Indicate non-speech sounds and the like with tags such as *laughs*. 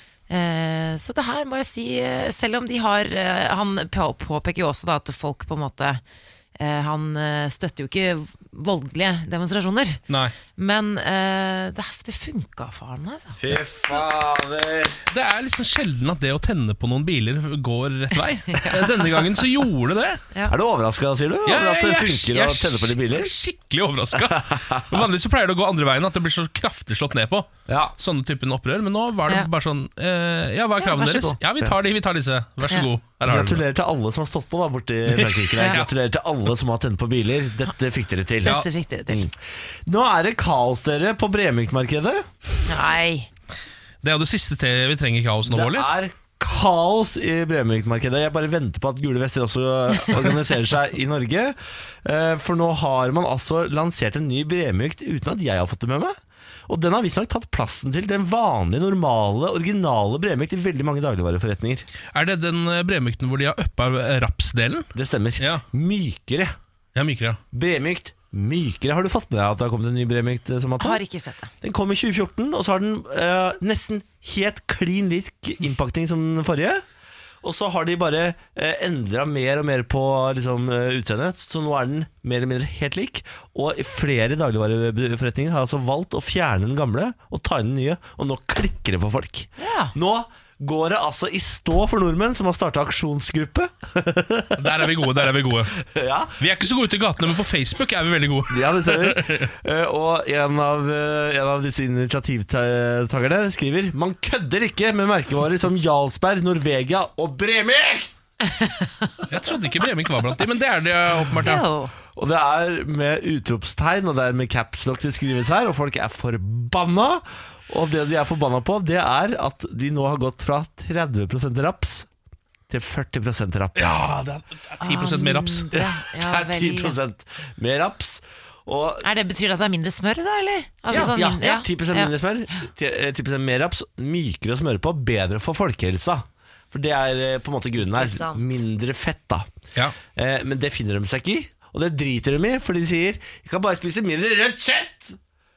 Eh, Så det her må jeg si, eh, selv om de har eh, Han på- påpeker jo også da at folk på en måte eh, Han eh, støtter jo ikke voldelige demonstrasjoner. Nei Men eh, det, det funka for han, altså. Fy fader. Det er liksom sjelden at det å tenne på noen biler går rett vei Denne gangen så gjorde det Er du overraska, sier du? Over at det jeg- funker jeg- å tenne på de biler? Jeg er skikkelig overraska. Vanligvis så pleier det å gå andre veien, at det blir så kraftig slått ned på. Ja. Sånne typen opprør. Men nå var Ja. det bare sånn eh, Ja, hva er Ja, kravene vær så deres? god. Ja, vi tar de, vi tar disse. Vær så Ja. god. Her har du dem. Gratulerer til alle som har stått på da borti Frankrike. *laughs* der. Ja. Gratulerer til alle som har tent på biler. Dette fikk dere til. Dette fikk de til. Mm. Nå er det kaos, dere, på Bremyk-markedet. Nei. Det er jo det siste til vi trenger kaos nå, Det Bårli. er kaos i Bremyk-markedet. Jeg bare venter på at Gule Vester også organiserer seg i Norge. Eh, For nå har man altså lansert en ny Bremyk uten at jeg har fått det med meg. Og den har visstnok tatt plassen til den vanlige, normale, originale Bremyk i veldig mange dagligvareforretninger. Er det den eh, bremykten hvor de har uppa eh, rapsdelen? Det stemmer. Ja. Mykere. Ja, mykere. ja. Bremykt. Mykere. Har du fått med deg at det har kommet en ny Bremykt? eh, Samantha? Har ikke sett det. Den kom i 2014, og så har den eh, nesten helt klin lik innpakning som den forrige. Og så har de bare uh, endra mer og mer på liksom, eh, utseendet, så nå er den mer eller mindre helt lik. Og flere dagligvareforretninger har altså valgt å fjerne den gamle og ta inn den nye, og nå klikker det for folk. Ja. Nå går det altså i stå for nordmenn som har starta aksjonsgruppe. Der er vi gode. der er Vi gode ja, Vi er ikke så gode ute i gatene, men på Facebook er vi veldig gode. Ja, det stemmer. Eh, og en av, eh, en av disse initiativtakerne skriver Man kødder ikke med merkevarer som Jarlsberg, Norvegia og Bremyk! Jeg trodde ikke Bremyk var blant de, men det er det eh, åpenbart. Ja. Jo. Og det er med utropstegn, og det er med capslock det skrives her, og folk er forbanna. Og det de er forbanna på, det er at de nå har gått fra 30 raps til 40 raps. Ja, det er- det er 10 mer raps. *laughs* Ah, Ja, ja, det er 10 vel. mer raps. Og Er det, betyr det at det er mindre smør, da, eller? Altså, sånn ja, min- ja, 10 mindre smør, 10 mer raps, mykere å smøre på, bedre for folkehelsa. For det er eh, på en måte grunnen Ikke her. sant. Mindre fett, da. Ja. Eh, men det finner de seg ikke i, og det driter de i, for de sier 'Jeg kan bare spise mindre rødt kjøtt'!